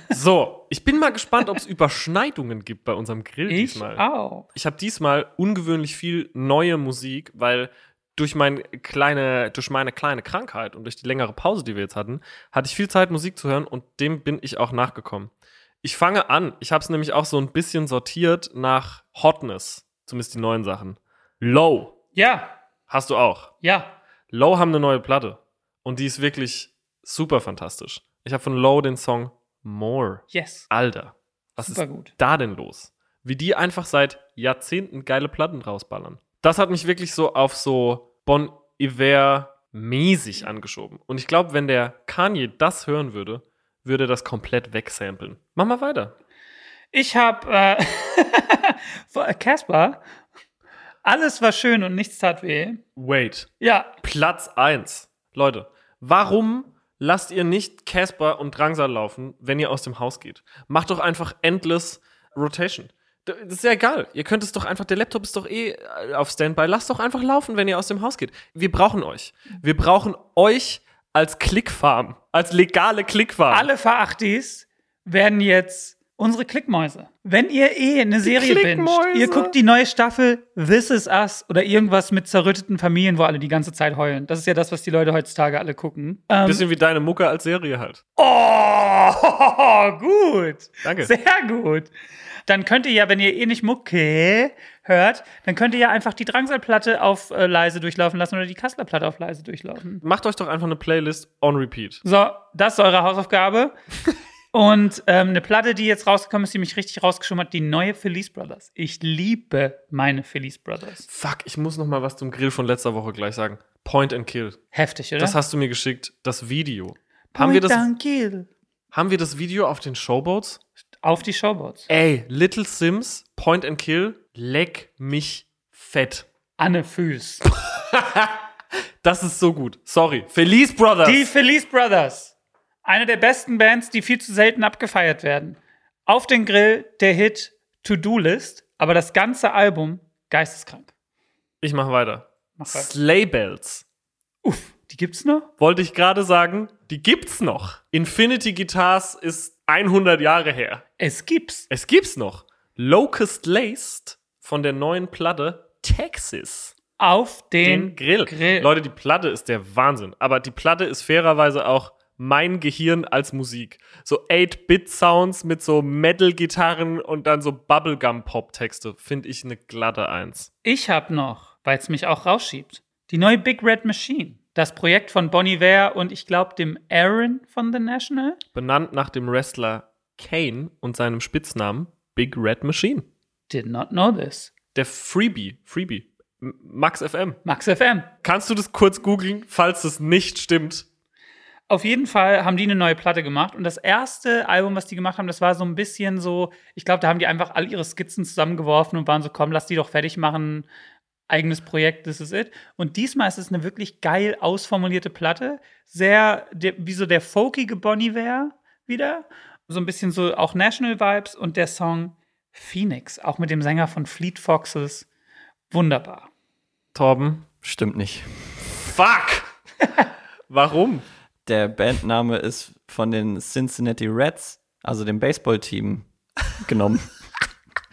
So, ich bin mal gespannt, ob es Überschneidungen gibt bei unserem Grill Ich diesmal. auch. Ich habe diesmal ungewöhnlich viel neue Musik, weil durch, mein kleine, durch meine kleine Krankheit und durch die längere Pause, die wir jetzt hatten, hatte ich viel Zeit, Musik zu hören und dem bin ich auch nachgekommen. Ich fange an. Ich habe es nämlich auch so ein bisschen sortiert nach Hotness. Zumindest die neuen Sachen. Low Ja, hast du auch. ja. Low haben eine neue Platte. Und die ist wirklich super fantastisch. Ich habe von Low den Song More. Yes. Alter, was ist Super gut. da denn los? Wie die einfach seit Jahrzehnten geile Platten rausballern. Das hat mich wirklich so auf so Bon Iver mäßig angeschoben. Und ich glaube, wenn der Kanye das hören würde, würde er das komplett wegsamplen. Mach mal weiter. Ich habe äh, vor- äh, Caspar. Alles war schön und nichts tat weh. Wait. Ja, Platz 1. Leute, warum lasst ihr nicht Casper und Drangsal laufen, wenn ihr aus dem Haus geht? Macht doch einfach endless Rotation. D- Das ist ja egal. Ihr könnt es doch einfach, der Laptop ist doch eh äh, auf Standby. Lasst doch einfach laufen, wenn ihr aus dem Haus geht. Wir brauchen euch. Wir brauchen euch als Klickfarm, als legale Klickfarm. alle Verachtis werden jetzt unsere Klickmäuse. Wenn ihr eh eine Serie bingt, Klickmäuse. ihr guckt die neue Staffel This Is Us oder irgendwas mit zerrütteten Familien, wo alle die ganze Zeit heulen. Das ist ja das, was die Leute heutzutage alle gucken. Ähm, Bisschen wie deine Mucke als Serie halt. oh, gut. Danke. Sehr gut. Dann könnt ihr ja, wenn ihr eh nicht Mucke hört, dann könnt ihr ja einfach die Drangsalplatte auf äh, leise durchlaufen lassen oder die Kasslerplatte auf leise durchlaufen. Macht euch doch einfach eine Playlist on repeat. So, das ist eure Hausaufgabe. Und ähm, eine Platte, die jetzt rausgekommen ist, die mich richtig rausgeschoben hat, die neue Felice Brothers. Ich liebe meine Felice Brothers. Fuck, ich muss noch mal was zum Grill von letzter Woche gleich sagen. Point and Kill. Heftig, oder? Das hast du mir geschickt, das Video. Haben wir, das, Danke. haben wir das Video auf den Showboats? Auf die Showboards. Ey, Little Sims, Point and Kill, leck mich fett. Anne Füß. Das ist so gut. Sorry. Feliz Brothers. Die Felice Brothers. Eine der besten Bands, die viel zu selten abgefeiert werden. Auf den Grill der Hit To-Do List, aber das ganze Album geisteskrank. ich mach weiter. Mach weiter. Sleigh Bells. Uff, die gibt's noch? Wollte ich gerade sagen, die gibt's noch. Infinity Guitars ist 100 Jahre her. Es gibt's. Es gibt's noch. Locust Laced von der neuen Platte Texas. Auf den den, Grill. Grill. Leute, die Platte ist der Wahnsinn. Aber die Platte ist fairerweise auch mein Gehirn als Musik. So 8-Bit-Sounds mit so Metal-Gitarren und dann so Bubblegum-Pop-Texte finde ich eine glatte Eins. Ich hab noch, weil's mich auch rausschiebt, die neue Big Red Machine. Das Projekt von Bonnie Ware und ich glaube dem Aaron von The National. Benannt nach dem Wrestler Kane und seinem Spitznamen Big Red Machine. Did not know this. Der Freebie, Freebie, M- Max FM. Max FM. Kannst du das kurz googeln, falls es nicht stimmt? Auf jeden Fall haben die eine neue Platte gemacht und das erste Album, was die gemacht haben, das war so ein bisschen so, ich glaube, da haben die einfach all ihre Skizzen zusammengeworfen und waren so, komm, lass die doch fertig machen, eigenes Projekt, this is it. Und diesmal ist es eine wirklich geil ausformulierte Platte, sehr der, wie so der folkige Bonnie Ware wieder, so ein bisschen so auch National Vibes und der Song Phoenix, auch mit dem Sänger von Fleet Foxes, wunderbar. Torben. Stimmt nicht. Fuck! Warum? Der Bandname ist von den Cincinnati Reds, also dem Baseballteam, genommen.